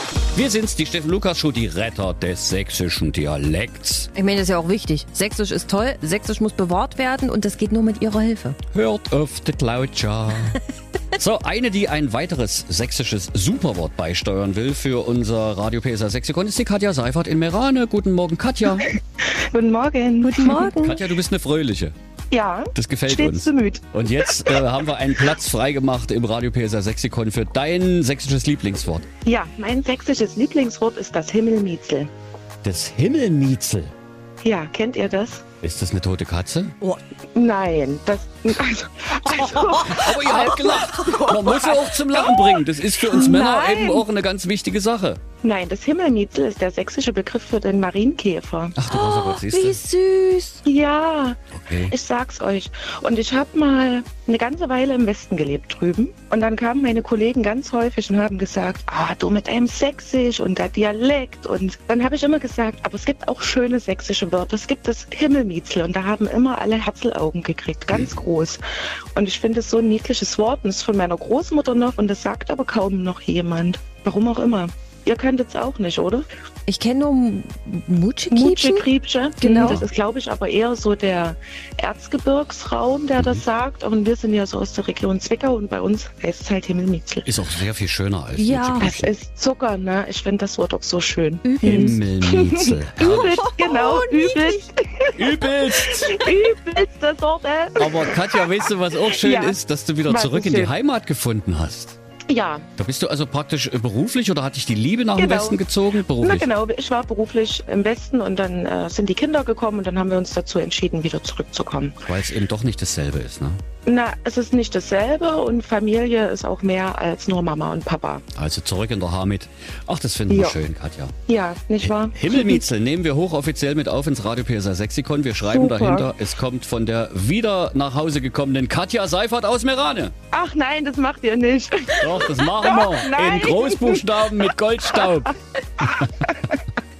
Wir sind's, die Steffen Lukas Show, die Retter des sächsischen Dialekts. Ich meine, das ist ja auch wichtig. Sächsisch ist toll, Sächsisch muss bewahrt werden und das geht nur mit Ihrer Hilfe. Hört auf das Lautscher. So, eine, die ein weiteres sächsisches Superwort beisteuern will für unser Radio PSR Sexikon, ist die Katja Seifert in Merane. Guten Morgen, Katja. Guten Morgen. Guten Morgen. Katja, du bist eine Fröhliche. Ja, Das gefällt stets uns. bemüht. Und jetzt äh, haben wir einen Platz freigemacht im Radio PSR Sexikon für dein sächsisches Lieblingswort. Ja, mein sächsisches Lieblingswort ist das Himmelmietzel. Das Himmelmietzel. Ja, kennt ihr das? Ist das eine tote Katze? Nein, das. Also, also, Aber ihr habt gelacht. Man muss ja auch zum Lachen bringen. Das ist für uns Männer Nein. eben auch eine ganz wichtige Sache. nein, das Himmelmietzel ist der sächsische Begriff für den Marienkäfer. Ach, du oh, Gott, siehst Wie du? süß. Ja, Okay. ich sag's euch. Und ich habe mal eine ganze Weile im Westen gelebt drüben. Und dann kamen meine Kollegen ganz häufig und haben gesagt, ah, du mit deinem Sächsisch und der Dialekt. Und dann habe ich immer gesagt, aber es gibt auch schöne sächsische Wörter. Es gibt das Himmelmietzel. Und da haben immer alle Herzelaugen gekriegt, ganz groß. Und ich finde es so ein niedliches Wort. Und es ist von meiner Großmutter noch. Und das sagt aber kaum noch jemand. Warum auch immer. Ihr könnt es auch nicht, oder? Ich kenne nur M- Mutschekiebchen. Mutschetriebsche. Genau. Das ist, glaube ich, aber eher so der Erzgebirgsraum, der das sagt. Und wir sind ja so aus der Region Zwickau und bei uns heißt es halt Himmelmietzel. Ist auch sehr viel schöner als Ja. Das Mutschekiebchen. ist Zucker, ne? Ich finde das Wort auch so schön. Übelst. Himmelmietzel. Übelst, genau, übelst, Übelst. übelst das Wort, äh. Aber Katja, weißt du, was auch schön Ja. ist, dass du wieder Was zurück ist in die schön? Heimat gefunden hast. Ja, Da bist du also praktisch äh, beruflich oder hat dich die Liebe nach dem Genau. Westen gezogen? na Beruflich. genau, ich war beruflich im Westen und dann äh, sind die Kinder gekommen und dann haben wir uns dazu entschieden, wieder zurückzukommen. Weil es eben doch nicht dasselbe ist, ne? Na, es ist nicht dasselbe und Familie ist auch mehr als nur Mama und Papa. Also zurück in der Hamid. Ach, das finden wir Ja. schön, Katja. Ja, nicht wahr? Himmelmietzel nehmen wir hochoffiziell mit auf ins Radio PSA Sexikon. Wir schreiben Super. dahinter, es kommt von der wieder nach Hause gekommenen Katja Seifert aus Merane. Ach nein, das macht ihr nicht. Doch, das machen Doch, wir. In nein. Großbuchstaben mit Goldstaub.